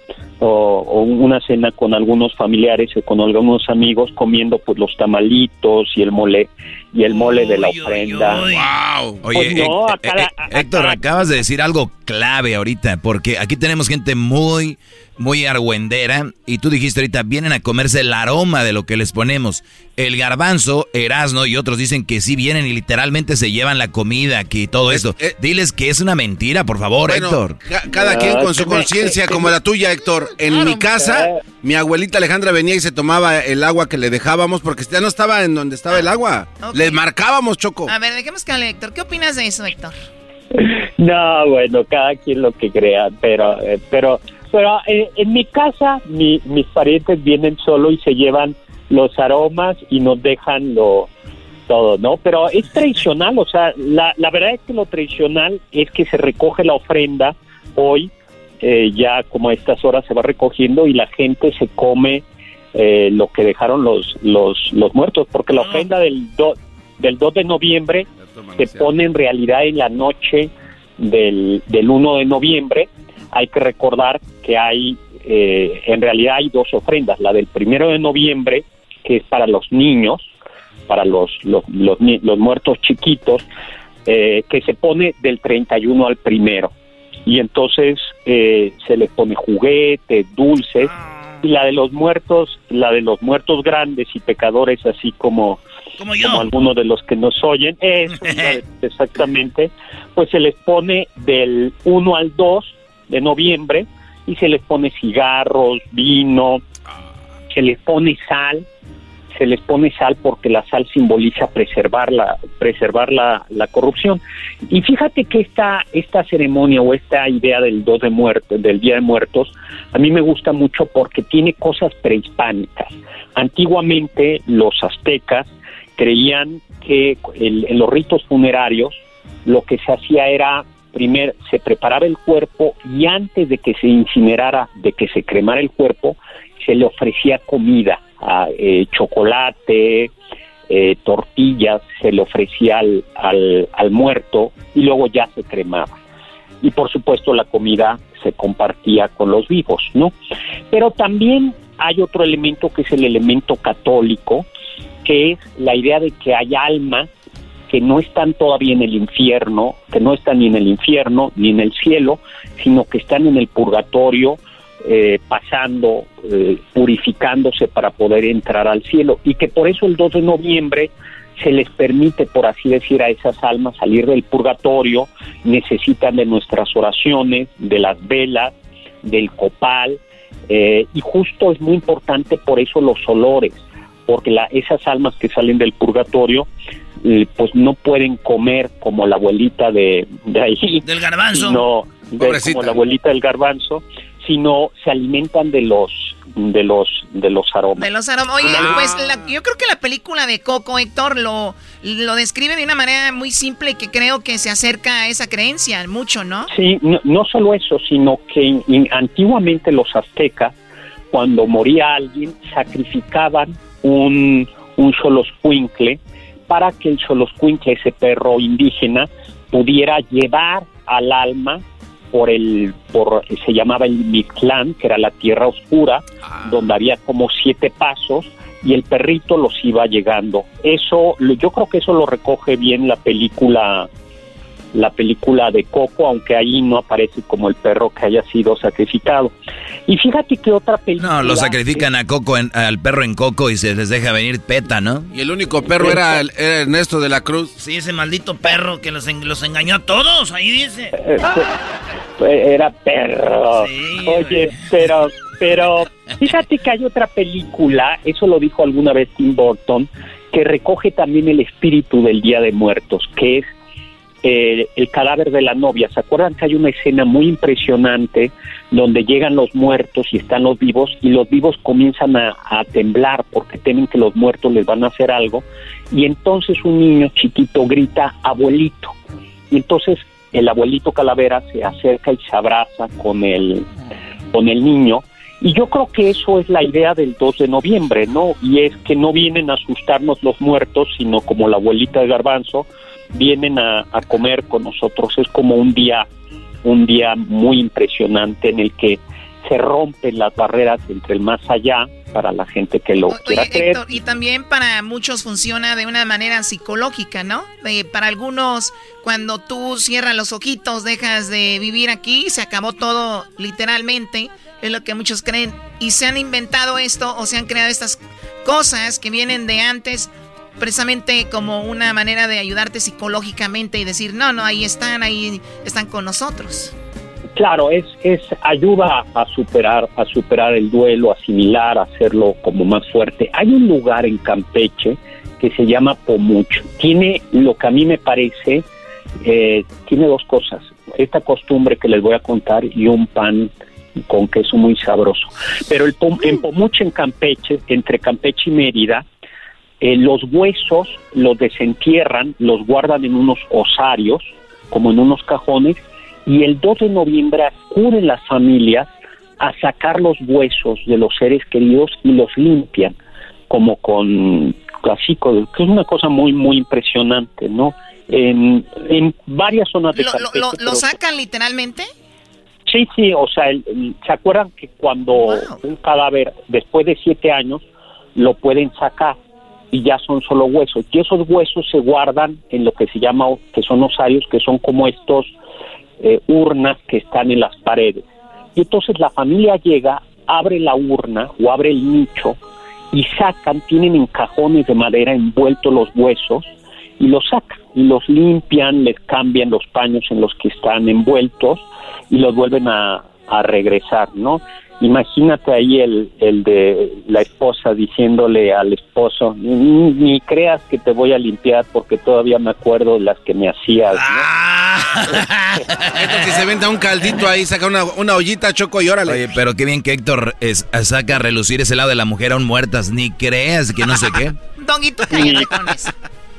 o, o una cena con algunos familiares o con algunos amigos comiendo pues los tamalitos y el mole y el mole de la ofrenda. Wow. Oye, Pues no, Hé- a cada- Hé- Héctor, acabas de decir algo clave ahorita, porque aquí tenemos gente muy, muy argüendera, y tú dijiste ahorita, vienen a comerse el aroma de lo que les ponemos. El garbanzo, Erasno y otros dicen que sí vienen y literalmente se llevan la comida aquí y todo esto. Diles que es una mentira, por favor, Bueno, Héctor. ca- cada quien con su conciencia, como la tuya, Héctor. En mi casa, mi abuelita Alejandra venía y se tomaba el agua que le dejábamos porque ya no estaba en donde estaba el agua. Ok. Le marcábamos, Choco. A ver, dejemos que hable Héctor. ¿Qué opinas de eso, Héctor? No, bueno, cada quien lo que crea, pero, eh, pero, pero eh, en mi casa mi- mis parientes vienen solo y se llevan los aromas y nos dejan lo todo, ¿no? Pero es tradicional, o sea, la, la verdad es que lo tradicional es que se recoge la ofrenda hoy, eh, ya como a estas horas se va recogiendo y la gente se come eh, lo que dejaron los, los, los muertos, porque la ofrenda del, do- del 2 de noviembre se pone en realidad en la noche del, del 1 de noviembre. Hay que recordar que hay, eh, en realidad hay dos ofrendas, la del primero de noviembre que es para los niños, para los, los, los, los muertos chiquitos, eh, que se pone del 31 al primero. Y entonces eh, se les pone juguetes, dulces, y la de los muertos, la de los muertos grandes y pecadores, así como, como, algunos de los que nos oyen, eso, exactamente, pues se les pone del 1 al 2 de noviembre y se les pone cigarros, vino, se les pone sal, se les pone sal porque la sal simboliza preservar la, preservar la, la corrupción. Y fíjate que esta, esta ceremonia o esta idea del 2 de muertos, del Día de Muertos, a mí me gusta mucho porque tiene cosas prehispánicas. Antiguamente los aztecas creían que el- en los ritos funerarios lo que se hacía era primero se preparaba el cuerpo y antes de que se incinerara, de que se cremara el cuerpo, se le ofrecía comida, eh, chocolate, eh, tortillas, se le ofrecía al, al, al muerto y luego ya se cremaba. Y por supuesto la comida se compartía con los vivos, ¿no? Pero también hay otro elemento que es el elemento católico, que es la idea de que hay almas que no están todavía en el infierno, que no están ni en el infierno ni en el cielo, sino que están en el purgatorio, eh, pasando, eh, purificándose para poder entrar al cielo. Y que por eso el 2 de noviembre se les permite, por así decir, a esas almas salir del purgatorio, necesitan de nuestras oraciones, de las velas, del copal, eh, y justo es muy importante por eso los olores, porque la, esas almas que salen del purgatorio, pues no pueden comer como la abuelita de, de ahí. Del garbanzo. sino de- Pobrecita. como la abuelita del garbanzo, sino se alimentan de los de los de los aromas. De los aromas. Oye, Ah. pues la- yo creo que la película de Coco, Héctor, lo, lo describe de una manera muy simple que creo que se acerca a esa creencia mucho, ¿no? Sí, no, no solo eso, sino que in- in- antiguamente los aztecas, cuando moría alguien, sacrificaban un, un xoloscuincle para que el xoloscuincle, ese perro indígena, pudiera llevar al alma por el, por, se llamaba el Mictlán, que era la tierra oscura, donde había como siete pasos, y el perrito los iba llegando. Eso, lo- yo creo que eso lo recoge bien la película la película de Coco, aunque ahí no aparece como el perro que haya sido sacrificado. Y fíjate que otra película... No, lo sacrifican a Coco, en- al perro en Coco y se les deja venir peta, ¿no? Y el único perro era, el- era Ernesto de la Cruz. Sí, ese maldito perro que los, en- los engañó a todos, ahí dice. Eh, fue- Era perro. Oye, pero, pero fíjate que hay otra película, eso lo dijo alguna vez Tim Burton, que recoge también el espíritu del Día de Muertos, que es eh, el cadáver de la novia. ¿Se acuerdan que hay una escena muy impresionante donde llegan los muertos y están los vivos y los vivos comienzan a, temblar porque temen que los muertos les van a hacer algo y entonces un niño chiquito grita abuelito y entonces el abuelito calavera se acerca y se abraza con el con el niño y yo creo que eso es la idea del 2 de noviembre, ¿no? Y es que no vienen a asustarnos los muertos, sino como la abuelita de Garbanzo, vienen a, a comer con nosotros. Es como un día, un día muy impresionante en el que se rompen las barreras entre el más allá para la gente que lo quiera Oye, creer. Héctor, y también para muchos funciona de una manera psicológica, ¿no? De- para algunos, cuando tú cierras los ojitos, dejas de vivir aquí, se acabó todo literalmente, es lo que muchos creen. Y se han inventado esto o se han creado estas cosas que vienen de antes, precisamente como una manera de ayudarte psicológicamente y decir, no, no, ahí están, ahí están con nosotros. Claro, es, es ayuda a superar, a superar el duelo, asimilar, hacerlo como más fuerte. Hay un lugar en Campeche que se llama Pomuch. Tiene lo que a mí me parece, eh, tiene dos cosas. Esta costumbre que les voy a contar y un pan con queso muy sabroso. Pero el pom- en Pomuch, en Campeche, entre Campeche y Mérida, eh, los huesos los desentierran, los guardan en unos osarios, como en unos cajones, y el 2 de noviembre acuden las familias a sacar los huesos de los seres queridos y los limpian, como con con- que es una cosa muy, muy impresionante, ¿no? En, en varias zonas de ¿Lo, lo- Campeche, lo- lo pero- sacan literalmente? Sí, sí, o sea, el- el- ¿se acuerdan que cuando un cadáver, después de siete años, lo pueden sacar y ya son solo huesos. Y esos huesos se guardan en lo que se llama, que son osarios, que son como estos eh, urnas que están en las paredes. Y entonces la familia llega, abre la urna o abre el nicho y sacan, tienen en cajones de madera envueltos los huesos y los sacan y los limpian, les cambian los paños en los que están envueltos y los vuelven a, a regresar, ¿no? Imagínate ahí el, el de la esposa diciéndole al esposo, ni, ni creas que te voy a limpiar porque todavía me acuerdo las que me hacías. ¿no? Esto que se venda un caldito ahí, saca una, una ollita, choco y órale. Oye, pero qué bien que Héctor es- saca a relucir ese lado de la mujer aún muertas. Ni creas que no sé qué. Donguito.